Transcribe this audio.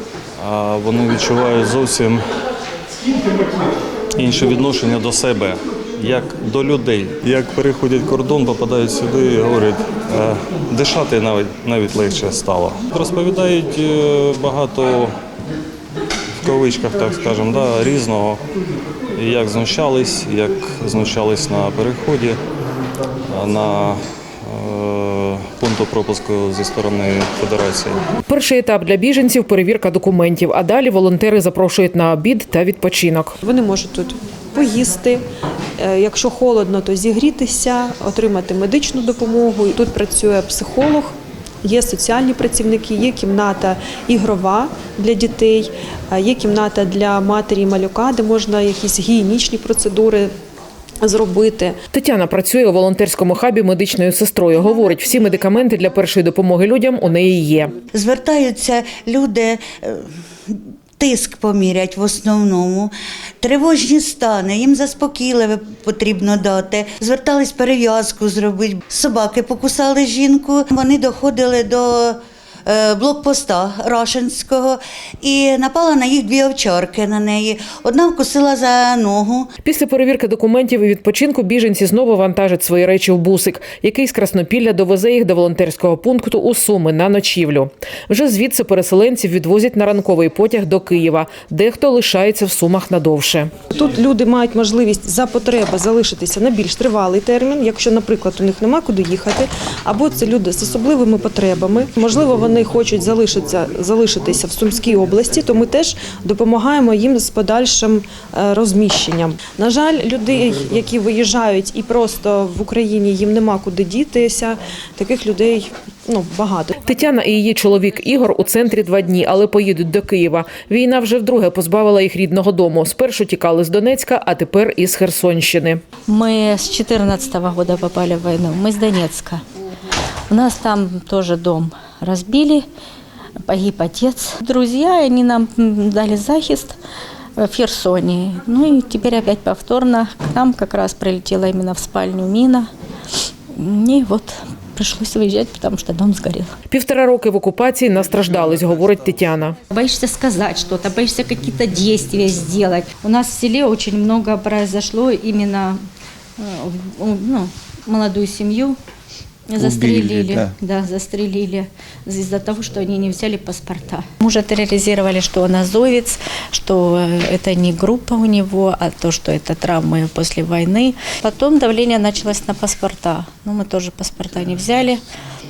а, вони відчувають зовсім інше відношення до себе, як до людей. Як переходять кордон, попадають сюди і говорять, е, дишати навіть навіть легше стало. Розповідають е, багато в кавичках, так скажемо, да, різного. Як знущались, як знущались на переході, на е, пункту пропуску зі сторони Федерації. Перший етап для біженців перевірка документів. А далі волонтери запрошують на обід та відпочинок. Вони можуть тут поїсти. е, Якщо холодно, то зігрітися, отримати медичну допомогу. Тут працює психолог, є соціальні працівники, є кімната ігрова для дітей, е, є кімната для матері і малюка, де можна якісь гігієнічні процедури зробити. Тетяна працює у волонтерському хабі медичною сестрою. Говорить, всі медикаменти для першої допомоги людям у неї є. Звертаються люди. е, Тиск помірять в основному, тривожні стани, їм заспокійливе потрібно дати. Звертались перев'язку зробити. Собаки покусали жінку. Вони доходили до блокпоста Рашинського і напала на їх дві овчарки на неї. Одна вкусила за ногу, Після перевірки документів і відпочинку біженці знову вантажать свої речі в бусик, який з Краснопілля довезе їх до волонтерського пункту у Суми на ночівлю. Вже звідси переселенців відвозять на ранковий потяг до Києва. Дехто лишається в сумах надовше. Тут люди мають можливість за потреби залишитися на більш тривалий термін, якщо, наприклад, у них нема куди їхати, або це люди з особливими потребами. Можливо, вони хочуть залишитися, залишитися в Сумській області, то ми теж допомагаємо їм з подальшим е, розміщенням. На жаль, людей, які виїжджають і просто в Україні їм нема куди дітися, таких людей ну багато. Тетяна і її чоловік Ігор у центрі два дні, але поїдуть до Києва. Війна вже вдруге позбавила їх рідного дому. Спершу тікали з Донецька, а тепер із Херсонщини. Мы с 2014 года попали в войну. Мы с Донецка. У нас там тоже дом разбили, погиб отец. Друзья, они нам дали захист в Херсоне. Ну и теперь опять повторно к нам как раз прилетела именно в спальню мина. И вот пришлось выезжать, потому что дом сгорел. Півтора роки в окупації настраждались, говорить Тетяна. Боишься сказать что-то, боишься какие-то действия сделать. У нас в селе очень много произошло именно э, в- ну, молодую семью застрелили. да. застрелили из-за того, что они не взяли паспорта. Мужа терроризировали, что он азовец, что э, это не группа у него, а то, что это травмы после войны. Потом давление началось на паспорта. Ну, мы тоже паспорта не взяли.